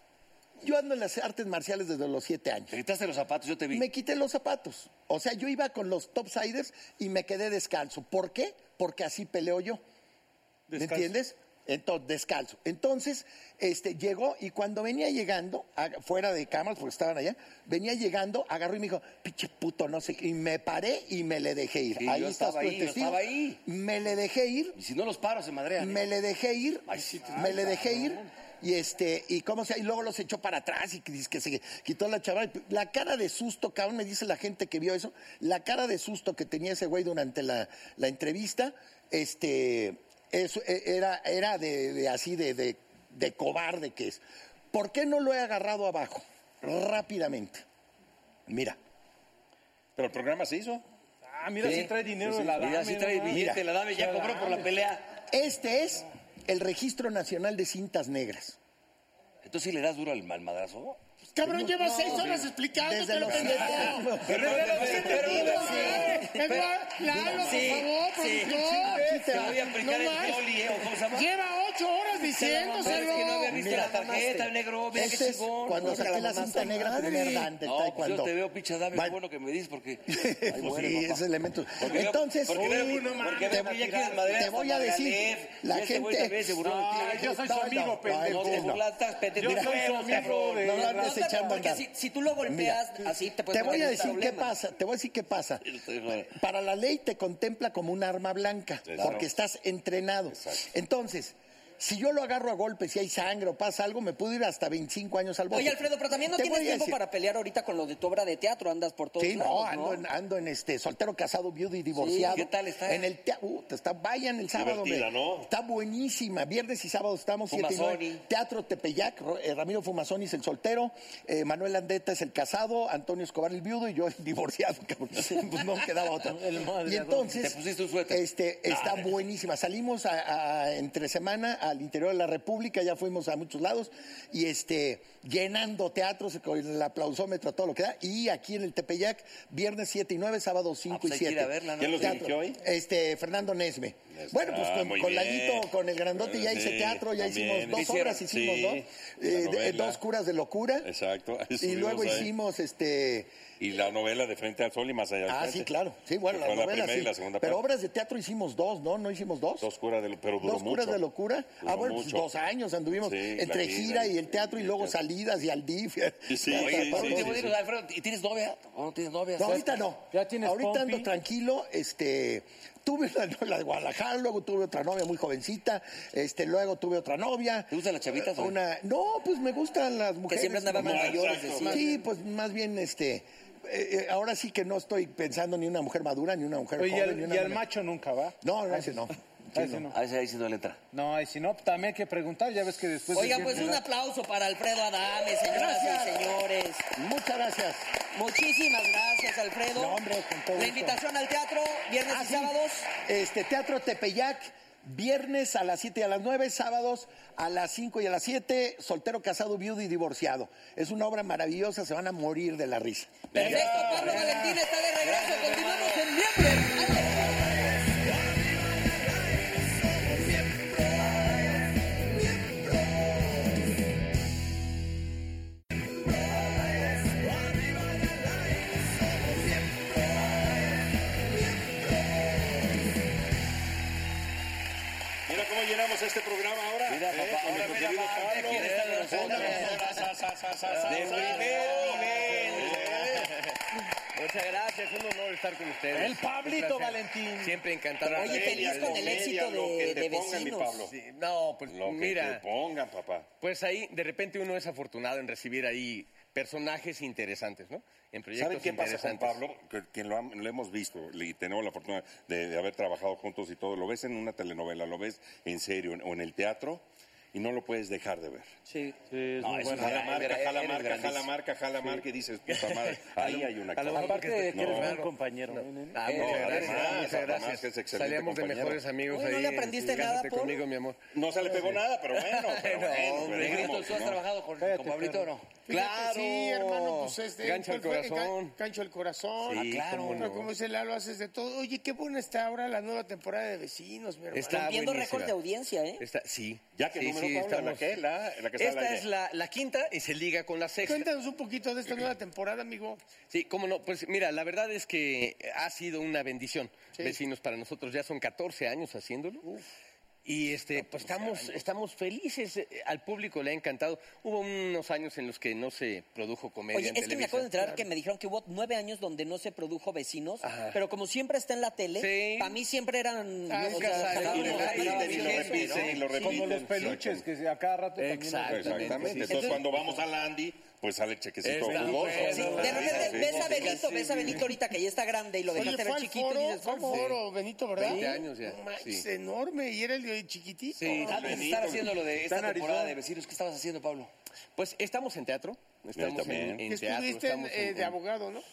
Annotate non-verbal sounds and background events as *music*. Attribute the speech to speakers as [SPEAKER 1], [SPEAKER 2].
[SPEAKER 1] Yo ando en las artes marciales desde los siete años. ¿Te
[SPEAKER 2] quitaste los zapatos? Yo te vi.
[SPEAKER 1] Me quité los zapatos. O sea, yo iba con los topsiders y me quedé descalzo. ¿Por qué? Porque así peleo yo. ¿Me
[SPEAKER 3] Descalzo.
[SPEAKER 1] entiendes? Entonces, descalzo. Entonces, este, llegó y cuando venía llegando, a- fuera de cámaras, porque estaban allá, venía llegando, agarró y me dijo, pinche puto, no sé qué. Y me paré y me le dejé ir.
[SPEAKER 2] Sí, yo
[SPEAKER 1] estás
[SPEAKER 2] estaba
[SPEAKER 1] tú, el
[SPEAKER 2] ahí, yo
[SPEAKER 1] testigo.
[SPEAKER 2] estaba ahí.
[SPEAKER 1] Me le dejé ir.
[SPEAKER 2] Y si no los paro, se madrean. ¿eh?
[SPEAKER 1] Me le dejé ir. me le dejé ir. Y este, y cómo se, y luego los echó para atrás y que, dice que se quitó la chaval. La cara de susto, cabrón, me dice la gente que vio eso, la cara de susto que tenía ese güey durante la, la entrevista, este, eso eh, era, era de, de así de, de, de cobarde que es. ¿Por qué no lo he agarrado abajo? Rápidamente. Mira.
[SPEAKER 4] Pero el programa se hizo.
[SPEAKER 3] Ah, mira, si trae dinero la dame. Ah,
[SPEAKER 1] Mira, sí trae billete, la dame, ya cobró por la
[SPEAKER 2] pelea.
[SPEAKER 1] Este es el Registro Nacional de Cintas Negras.
[SPEAKER 2] Entonces, si le das duro al mal madrazo.
[SPEAKER 5] Cabrón,
[SPEAKER 1] No,
[SPEAKER 5] llevas
[SPEAKER 1] no,
[SPEAKER 5] seis horas
[SPEAKER 1] sí.
[SPEAKER 5] explicando
[SPEAKER 1] Desde
[SPEAKER 5] que lo
[SPEAKER 1] los-
[SPEAKER 5] pendejo.
[SPEAKER 1] Pero, pero, pero,
[SPEAKER 5] Sí,
[SPEAKER 1] pero,
[SPEAKER 5] te digo,
[SPEAKER 1] pero,
[SPEAKER 5] güey.
[SPEAKER 1] sí.
[SPEAKER 5] Edward,
[SPEAKER 1] Pero,
[SPEAKER 5] Lalo,
[SPEAKER 1] sí,
[SPEAKER 5] por favor,
[SPEAKER 1] sí.
[SPEAKER 5] productor.
[SPEAKER 1] Sí, te voy a aplicar el boli, ¿eh? ¿O cómo se llama?
[SPEAKER 5] Lleva ocho horas diciéndoselo.
[SPEAKER 1] Mira, mamaste. Ese es Cuando saqué la cinta negra primera del
[SPEAKER 2] No, pues
[SPEAKER 1] taekwondo.
[SPEAKER 2] yo te veo, pinche dame, qué bueno que me dices,
[SPEAKER 1] *laughs*
[SPEAKER 2] porque... Ay,
[SPEAKER 1] Pues
[SPEAKER 2] muere,
[SPEAKER 1] sí,
[SPEAKER 2] papá.
[SPEAKER 1] ese elemento.
[SPEAKER 2] Porque veo-
[SPEAKER 1] Entonces,
[SPEAKER 2] porque veo-
[SPEAKER 1] Uy, no
[SPEAKER 2] porque
[SPEAKER 1] mames.
[SPEAKER 2] veo
[SPEAKER 1] te,
[SPEAKER 2] que ya quieres madrear
[SPEAKER 1] te
[SPEAKER 2] hasta
[SPEAKER 1] voy a
[SPEAKER 2] Madrid,
[SPEAKER 1] decir,
[SPEAKER 2] F.
[SPEAKER 1] la
[SPEAKER 2] Y este güey
[SPEAKER 1] gente.
[SPEAKER 2] también se burló de ti.
[SPEAKER 1] Ay,
[SPEAKER 2] Yo soy su amigo, pendejo.
[SPEAKER 1] no, no.
[SPEAKER 2] Burlatas, pendejo.
[SPEAKER 1] Mira,
[SPEAKER 2] Yo soy su
[SPEAKER 1] no,
[SPEAKER 2] amigo de-
[SPEAKER 1] No lo
[SPEAKER 2] No
[SPEAKER 1] andes
[SPEAKER 2] te-
[SPEAKER 1] echando a
[SPEAKER 2] porque
[SPEAKER 1] andar.
[SPEAKER 2] si- si tú lo golpeas, así te puedes
[SPEAKER 1] Te voy
[SPEAKER 2] meter
[SPEAKER 1] a
[SPEAKER 2] en
[SPEAKER 1] decir qué
[SPEAKER 2] problemas.
[SPEAKER 1] pasa. Te voy a decir qué pasa. *laughs* Para la ley te contempla como un arma blanca,
[SPEAKER 2] Claro.
[SPEAKER 1] porque estás entrenado. Entonces, si yo lo agarro a golpes, si hay sangre o pasa algo, me puedo ir hasta 25 años al bote.
[SPEAKER 6] Oye, Alfredo, pero también no
[SPEAKER 1] Te
[SPEAKER 6] tienes
[SPEAKER 1] voy a
[SPEAKER 6] tiempo
[SPEAKER 1] decir-
[SPEAKER 6] para pelear ahorita con lo de tu obra de teatro. Andas por todos
[SPEAKER 1] Sí, no,
[SPEAKER 6] lados,
[SPEAKER 1] ando, En, ando en este soltero, casado, viudo y divorciado.
[SPEAKER 6] Sí, ¿qué tal está?
[SPEAKER 1] En el te- uh, te está, vayan el sábado.
[SPEAKER 2] Divertida,
[SPEAKER 1] hombre.
[SPEAKER 2] ¿no?
[SPEAKER 1] Está buenísima. Viernes y sábado estamos siete y
[SPEAKER 2] Fumasoni.
[SPEAKER 1] nueve. Teatro Tepeyac, Ro- eh, Ramiro Fumazoni es el soltero, eh, Manuel Andeta es el casado, Antonio Escobar el viudo y yo el *laughs* divorciado, cabrón. Pues no quedaba otra. y entonces,
[SPEAKER 2] Te pusiste un suéter.
[SPEAKER 1] este, está buenísima. Salimos a- a- entre semana al interior de la República, ya fuimos a muchos lados y este, llenando teatros con el aplausómetro, todo lo que da. Y aquí en el Tepeyac, viernes 7 y 9, sábado 5
[SPEAKER 2] pues
[SPEAKER 1] y
[SPEAKER 2] hay que ir
[SPEAKER 1] 7.
[SPEAKER 2] a verla, ¿no? ¿Quién los dirigió hoy?
[SPEAKER 1] Este, Fernando Nesme. Bueno, pues
[SPEAKER 2] Ah,
[SPEAKER 1] con,
[SPEAKER 2] muy
[SPEAKER 1] con
[SPEAKER 2] bien.
[SPEAKER 1] Laguito, con el grandote, ya hice
[SPEAKER 2] Sí,
[SPEAKER 1] teatro, ya
[SPEAKER 2] también.
[SPEAKER 1] hicimos dos
[SPEAKER 2] Hicieron,
[SPEAKER 1] obras, hicimos
[SPEAKER 2] sí,
[SPEAKER 1] ¿no?
[SPEAKER 2] la
[SPEAKER 1] Eh, de-
[SPEAKER 4] novela.
[SPEAKER 1] dos curas de locura.
[SPEAKER 4] Exacto. *laughs* ahí
[SPEAKER 1] Y
[SPEAKER 4] estuvimos
[SPEAKER 1] luego
[SPEAKER 4] ahí.
[SPEAKER 1] hicimos este.
[SPEAKER 4] Y la novela de Frente al Sol y más allá. del
[SPEAKER 1] Ah,
[SPEAKER 4] Frente.
[SPEAKER 1] sí, claro. Sí, bueno,
[SPEAKER 4] Que
[SPEAKER 1] las
[SPEAKER 4] fue la
[SPEAKER 1] novelas.
[SPEAKER 4] primera
[SPEAKER 1] sí.
[SPEAKER 4] y la segunda
[SPEAKER 1] Pero
[SPEAKER 4] parte.
[SPEAKER 1] obras de teatro hicimos dos, ¿no? ¿No hicimos dos?
[SPEAKER 4] Dos curas de, lo- pero duró
[SPEAKER 1] Dos curas
[SPEAKER 4] mucho.
[SPEAKER 1] de locura.
[SPEAKER 4] Duró
[SPEAKER 1] ah, bueno, pues,
[SPEAKER 4] mucho.
[SPEAKER 1] dos años anduvimos
[SPEAKER 4] Sí, la
[SPEAKER 1] entre gira y el teatro y luego salidas y al DIF.
[SPEAKER 4] Sí, sí,
[SPEAKER 1] Hasta
[SPEAKER 4] sí,
[SPEAKER 1] todo.
[SPEAKER 4] sí, sí, sí.
[SPEAKER 2] Alfredo, ¿y tienes novia? ¿O no tienes novia?
[SPEAKER 1] No, ahorita no. ahorita ando tranquilo, este, tuve una novia de Guadalajara, luego tuve otra novia muy jovencita, este, luego tuve otra novia. ¿Te gustan las chavitas?
[SPEAKER 2] güey?
[SPEAKER 1] Una, no, pues me gustan las mujeres.
[SPEAKER 2] siempre andaban
[SPEAKER 1] más-
[SPEAKER 2] mayores, decían.
[SPEAKER 1] Sí, pues más bien, este, eh, eh, ahora sí que no estoy pensando ni una mujer madura, ni una mujer
[SPEAKER 3] Oye, y
[SPEAKER 1] joven,
[SPEAKER 3] al,
[SPEAKER 1] ni una
[SPEAKER 3] y al
[SPEAKER 1] mujer-
[SPEAKER 3] macho nunca va.
[SPEAKER 1] No, no, ese no.
[SPEAKER 3] A ese no.
[SPEAKER 2] A ese ahí sí no le entra.
[SPEAKER 3] No, y si no, también hay que preguntar, ya ves que después...
[SPEAKER 6] Oigan, pues un aplauso para Alfredo Adame, señoras y señores.
[SPEAKER 1] Muchas gracias.
[SPEAKER 6] Muchísimas gracias, Alfredo.
[SPEAKER 1] No, hombre, con
[SPEAKER 6] La
[SPEAKER 1] todo gusto. Ah,
[SPEAKER 6] invitación al teatro, viernes y sábados.
[SPEAKER 1] Este, Teatro Tepeyac, viernes a las 7 y a las 9, sábados a las 5 y a las 7, soltero, casado, viudo y divorciado. Es una obra maravillosa, se van a morir de la risa.
[SPEAKER 6] Perfecto, Pablo Valentín está de regreso. Continuamos en miembro.
[SPEAKER 4] Mira cómo llenamos este programa ahora. Eh, Mira, papá, con nuestro querido Pablo.
[SPEAKER 2] De
[SPEAKER 7] Muchas gracias, fue un honor estar con ustedes.
[SPEAKER 3] El Pablito
[SPEAKER 7] Un placer.
[SPEAKER 3] Valentín.
[SPEAKER 7] Siempre encantado.
[SPEAKER 3] Oye, feliz con el éxito
[SPEAKER 7] Comedia,
[SPEAKER 3] de-
[SPEAKER 7] lo que
[SPEAKER 3] de
[SPEAKER 7] te pongan, mi
[SPEAKER 3] Vecinos.
[SPEAKER 7] Pablo. Sí, no, pues
[SPEAKER 4] Lo que
[SPEAKER 7] mira.
[SPEAKER 4] te pongan, papá.
[SPEAKER 7] Pues ahí, de repente uno es afortunado en recibir ahí personajes interesantes, ¿no? En proyectos
[SPEAKER 4] ¿Saben qué pasa con
[SPEAKER 7] interesantes.
[SPEAKER 4] Pablo? Que, que lo, ham- lo hemos visto y tenemos la fortuna de, de haber trabajado juntos y todo. Lo ves en una telenovela, lo ves en serio en- o en el teatro. y no lo puedes dejar de ver.
[SPEAKER 6] Sí.
[SPEAKER 4] No,
[SPEAKER 7] muy
[SPEAKER 4] es
[SPEAKER 7] bueno.
[SPEAKER 4] jala
[SPEAKER 7] Ay,
[SPEAKER 4] marca,
[SPEAKER 7] mira,
[SPEAKER 4] jala
[SPEAKER 7] eres
[SPEAKER 4] marca, jala
[SPEAKER 7] grandísimo.
[SPEAKER 4] marca, jala
[SPEAKER 7] Sí.
[SPEAKER 4] marca y dices, puta
[SPEAKER 7] *laughs*
[SPEAKER 4] madre, ahí hay una cosa.
[SPEAKER 7] Aparte de que eres buen
[SPEAKER 8] compañero.
[SPEAKER 7] Ah,
[SPEAKER 4] No,
[SPEAKER 7] muchas
[SPEAKER 4] Eh, además,
[SPEAKER 7] gracias, muchas
[SPEAKER 4] además
[SPEAKER 7] gracias.
[SPEAKER 4] que es excelente
[SPEAKER 7] Salíamos de
[SPEAKER 4] compañero.
[SPEAKER 7] mejores amigos.
[SPEAKER 4] Oye, ¿no
[SPEAKER 7] ahí
[SPEAKER 4] le
[SPEAKER 7] en-
[SPEAKER 4] aprendiste
[SPEAKER 7] en Cásate
[SPEAKER 4] nada, Paul?
[SPEAKER 7] conmigo, mi amor.
[SPEAKER 4] No se le pegó nada, pero bueno,
[SPEAKER 7] *laughs*
[SPEAKER 4] pero bueno,
[SPEAKER 7] No,
[SPEAKER 4] pero
[SPEAKER 7] hombre.
[SPEAKER 4] vamos,
[SPEAKER 7] Negrito, ¿tú has
[SPEAKER 4] ¿no?
[SPEAKER 7] trabajado con- con Cállate, Pablito o no?
[SPEAKER 5] Fíjate,
[SPEAKER 7] Claro.
[SPEAKER 5] Sí, hermano, pues es de.
[SPEAKER 7] Gancho al
[SPEAKER 5] ¿cuál fue?
[SPEAKER 7] corazón.
[SPEAKER 5] Gan- Gancho al corazón.
[SPEAKER 7] Sí, Ah, claro. cómo
[SPEAKER 5] Pero
[SPEAKER 7] no.
[SPEAKER 5] como dice Lalo, haces de todo. Oye, qué buena está ahora la nueva temporada de Vecinos, mi hermano.
[SPEAKER 7] Está
[SPEAKER 5] Rompiendo
[SPEAKER 7] buenísima.
[SPEAKER 5] récord de
[SPEAKER 6] audiencia, ¿eh?
[SPEAKER 7] Está- sí.
[SPEAKER 4] Ya que
[SPEAKER 7] sí,
[SPEAKER 4] número,
[SPEAKER 7] sí,
[SPEAKER 4] Paula,
[SPEAKER 7] estamos-
[SPEAKER 4] la que- la- la que está al
[SPEAKER 7] Esta
[SPEAKER 4] aire.
[SPEAKER 7] es la, la quinta y se liga con la sexta.
[SPEAKER 5] Cuéntanos un poquito de esta nueva temporada, amigo.
[SPEAKER 7] Sí, cómo no. Pues mira, la verdad es que ha sido una bendición. Vecinos para nosotros ya son 14 años haciéndolo. Y este, pues estamos, estamos felices. Eh, Al público le ha encantado. Hubo unos años en los que no se produjo comedia.
[SPEAKER 6] Oye,
[SPEAKER 7] en
[SPEAKER 6] es que me
[SPEAKER 7] Televisa.
[SPEAKER 6] acabo de enterar que me dijeron que hubo nueve años donde no se produjo Vecinos,
[SPEAKER 7] Ajá.
[SPEAKER 6] pero como siempre está en la tele, para mí siempre eran...
[SPEAKER 7] Ah,
[SPEAKER 6] o
[SPEAKER 7] nunca
[SPEAKER 6] sea,
[SPEAKER 7] sale,
[SPEAKER 6] sacaban
[SPEAKER 7] y lo
[SPEAKER 6] la
[SPEAKER 7] repiten,
[SPEAKER 6] jala,
[SPEAKER 7] y lo
[SPEAKER 6] ¿no?
[SPEAKER 7] repiten, y lo repiten.
[SPEAKER 3] Como los
[SPEAKER 4] Exacto.
[SPEAKER 3] peluches que a cada rato también nos
[SPEAKER 4] Exactamente.
[SPEAKER 3] regalan.
[SPEAKER 4] Entonces, cuando vamos a Landy, pues sale el chequecito
[SPEAKER 3] Está
[SPEAKER 4] jugoso.
[SPEAKER 3] bueno,
[SPEAKER 6] Sí, de repente
[SPEAKER 4] Sí,
[SPEAKER 6] ves
[SPEAKER 4] sí,
[SPEAKER 6] a
[SPEAKER 4] sí.
[SPEAKER 6] Benito, ves a Benito ahorita que ya está grande y lo
[SPEAKER 5] Oye,
[SPEAKER 6] dejaste ver
[SPEAKER 5] fue al
[SPEAKER 6] chiquito
[SPEAKER 5] foro,
[SPEAKER 6] y dices,
[SPEAKER 5] fue al
[SPEAKER 6] ¿cómo?
[SPEAKER 5] foro, Benito, ¿verdad?
[SPEAKER 7] 20 años ya,
[SPEAKER 5] No manches,
[SPEAKER 7] sí.
[SPEAKER 5] enorme. Y era el de chiquitito.
[SPEAKER 7] Sí,
[SPEAKER 5] Ah,
[SPEAKER 7] Benito.
[SPEAKER 5] estar Está en Arizona.
[SPEAKER 7] Vecinos. ¿Qué estabas haciendo, Pablo? Pues estamos en teatro. Estamos
[SPEAKER 4] también.
[SPEAKER 7] en, en
[SPEAKER 5] Que
[SPEAKER 7] teatro.
[SPEAKER 5] estuviste en,
[SPEAKER 7] estamos en-
[SPEAKER 5] eh, de
[SPEAKER 7] en-
[SPEAKER 5] abogado, ¿no?